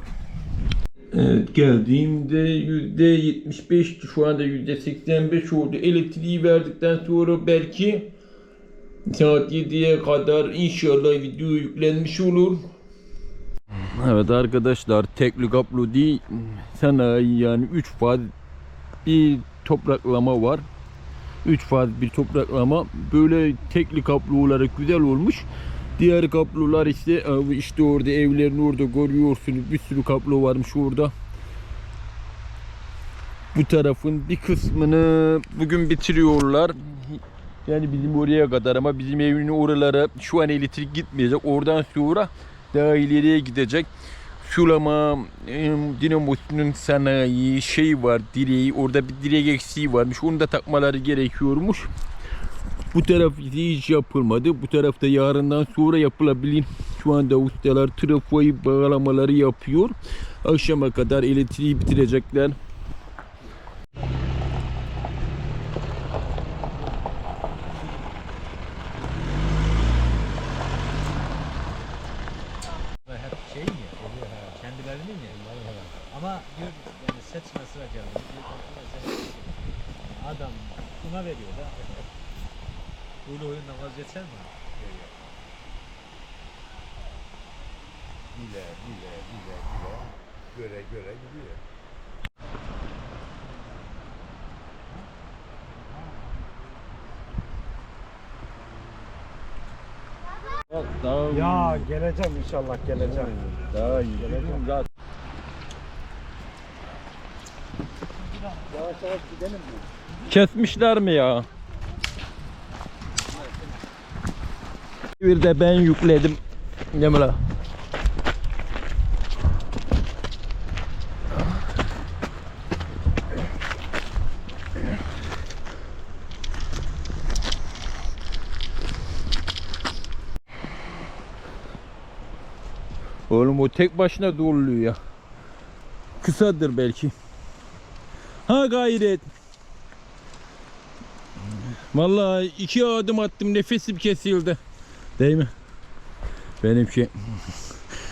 Evet, geldiğimde yüzde 75 şu anda yüzde 85 oldu. Elektriği verdikten sonra belki saat 7'ye kadar inşallah video yüklenmiş olur. Evet arkadaşlar tekli kaplı değil sanayi yani 3 faz bir topraklama var. 3 faz bir topraklama böyle tekli kaplı olarak güzel olmuş. Diğer kaplular işte e, işte orada evlerin orada görüyorsunuz bir sürü kaplu varmış orada. Bu tarafın bir kısmını bugün bitiriyorlar. Yani bizim oraya kadar ama bizim evin oralara şu an elektrik gitmeyecek. Oradan sonra daha ileriye gidecek. sulama e, dinamosunun sanayi şey var direği orada bir direk eksiği varmış onu da takmaları gerekiyormuş. Bu taraf hiç yapılmadı. Bu tarafta yarından sonra yapılabilir. Şu anda ustalar trafoyu bağlamaları yapıyor. Akşama kadar elektriği bitirecekler. hep şey mi? Kendilerinin ya. Ama diyor yani seçme sıra geldi. Diyor, bakın mesela Adam buna veriyor da. Böyle oyundan vazgeçer mi? Bile bile bile bile. Göre göre gidiyor. Daha Ya geleceğim inşallah geleceğim. daha iyi. Kesmişler mi ya? Bir de ben yükledim. Yemla. Oğlum o tek başına doğruluyor ya. Kısadır belki. Ha gayret. Vallahi iki adım attım nefesim kesildi. Değil mi? Benim şey